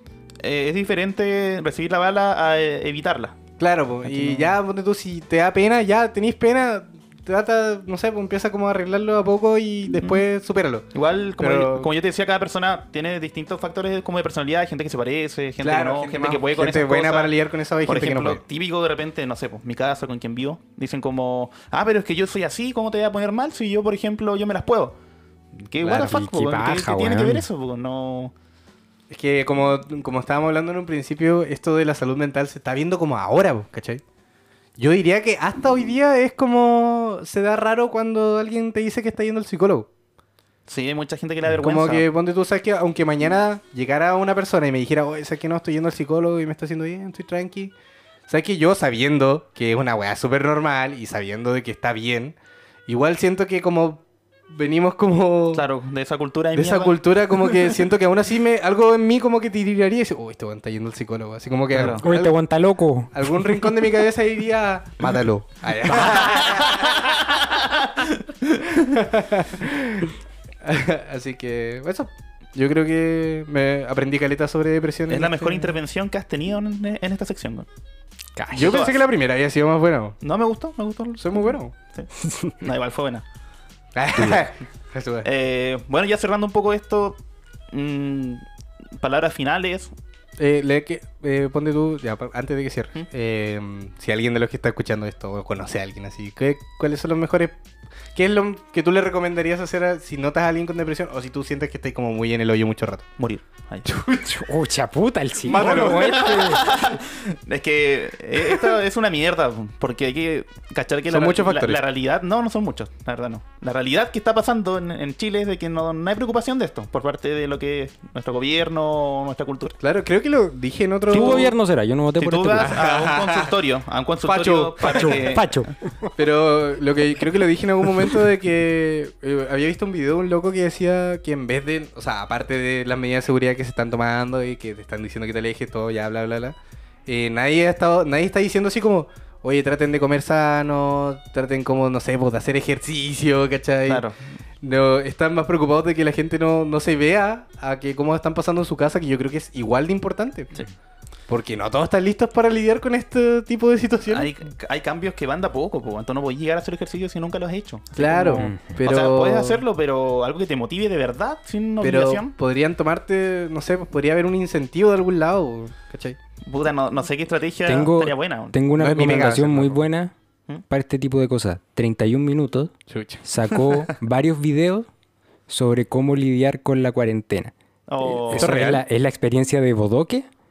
Eh, es diferente recibir la bala a eh, evitarla. Claro, pues. Y ya, ponte tú, si te da pena, ya tenéis pena, trata, no sé, pues empieza como a arreglarlo a poco y después supéralo. Igual, como, Pero- yo, como yo te decía, cada persona tiene distintos factores como de personalidad, hay gente que se parece, gente que Claro, no, gente, más- que puede con gente esas buena cosas. para lidiar con esa y Por gente que ejemplo, no puede. típico de repente, no sé, pues mi casa con quien vivo, dicen como, ah, pero es que yo soy así, ¿cómo te voy a poner mal si yo, por ejemplo, yo me las puedo? ¿Qué, Claro, what the fuck, y qué po, ¿qué- paja, ¿Qué, tiene que weón. ver eso? po? No... Es que como, como estábamos hablando en un principio, esto de la salud mental se está viendo como ahora, po, ¿cachai? Yo diría que hasta hoy día es como se da raro cuando alguien te dice que está yendo al psicólogo. Sí, hay mucha gente que le da vergüenza. Como que ponte tú, sabes que aunque mañana llegara una persona y me dijera, oye, sabes que no, estoy yendo al psicólogo y me está haciendo bien, estoy tranqui. Sabes que yo sabiendo que es una weá súper normal y sabiendo de que está bien, igual siento que como venimos como Claro, de esa cultura de de esa mierda. cultura como que siento que aún así me algo en mí como que tiraría y dice, oh, este weón está yendo al psicólogo. Así como que Claro. este al- Oye, te aguanta loco. algún rincón de mi cabeza diría, mátalo. Ah, Ay, así que eso. Yo creo que me aprendí caleta sobre depresión. Es en la este- mejor intervención que has tenido en, en esta sección. weón. Cash. Yo todas. pensé que la primera había sido más buena. weón. No, me gustó, me gustó. Soy muy bueno. No, igual fue buena. Eso es. Eh, bueno, ya cerrando un poco esto. mm, palabras finales. Eh, le que, eh, ponte tú, ya, pa- antes de que cierre. ¿Mm? eh, si alguien de los que está escuchando esto o conoce a alguien así, ¿qué- ¿cuáles son los mejores? ¿Qué es lo que tú le recomendarías hacer a- si notas a alguien con depresión o si tú sientes que estás como muy en el hoyo mucho rato? Morir. Ay. Oh, chaputa el sí. Mátalo. Bueno, este. Es que eh, esto es una mierda, porque hay que cachar que Son la, muchos la- factores. la realidad, no, no son muchos, la verdad no. La realidad que está pasando en, en Chile es de que no, no hay preocupación de esto por parte de lo que es nuestro gobierno, nuestra cultura. Claro, creo que lo dije en otro... Tu gobierno será, yo no voté Si por tú este vas gobierno. a un consultorio, a un consultorio Pacho, para Pacho, que- Pacho. Pero lo que creo que lo dije en algún momento de que eh, había visto un video de un loco que decía que en vez de, o sea, aparte de las medidas de seguridad que se están tomando y que te están diciendo que te alejes, todo ya, bla, bla, bla, eh, nadie ha estado, nadie está diciendo así como, oye, traten de comer sano, traten como, no sé, pues, de hacer ejercicio, ¿cachai? Claro. No, están más preocupados de que la gente no, no se vea a que cómo están pasando en su casa, que yo creo que es igual de importante. Sí. Porque no todos están listos para lidiar con este tipo de situaciones. Hay, hay cambios que van de a poco, po, entonces no podés llegar a hacer ejercicio si nunca lo has hecho. Así Claro, como- pero... O sea, puedes hacerlo, pero algo que te motive de verdad, sin Pero obligación. podrían tomarte, no sé, pues podría haber un incentivo de algún lado, ¿cachai? Puta, no, no sé qué estrategia Tengo, estaría buena. tengo una No es mi mega recomendación hacerlo, muy ¿no? buena ¿Mm? para este tipo de cosas. 31 minutos sacó varios videos sobre cómo lidiar con la cuarentena. O- Esa real? la, es la experiencia de Bodoque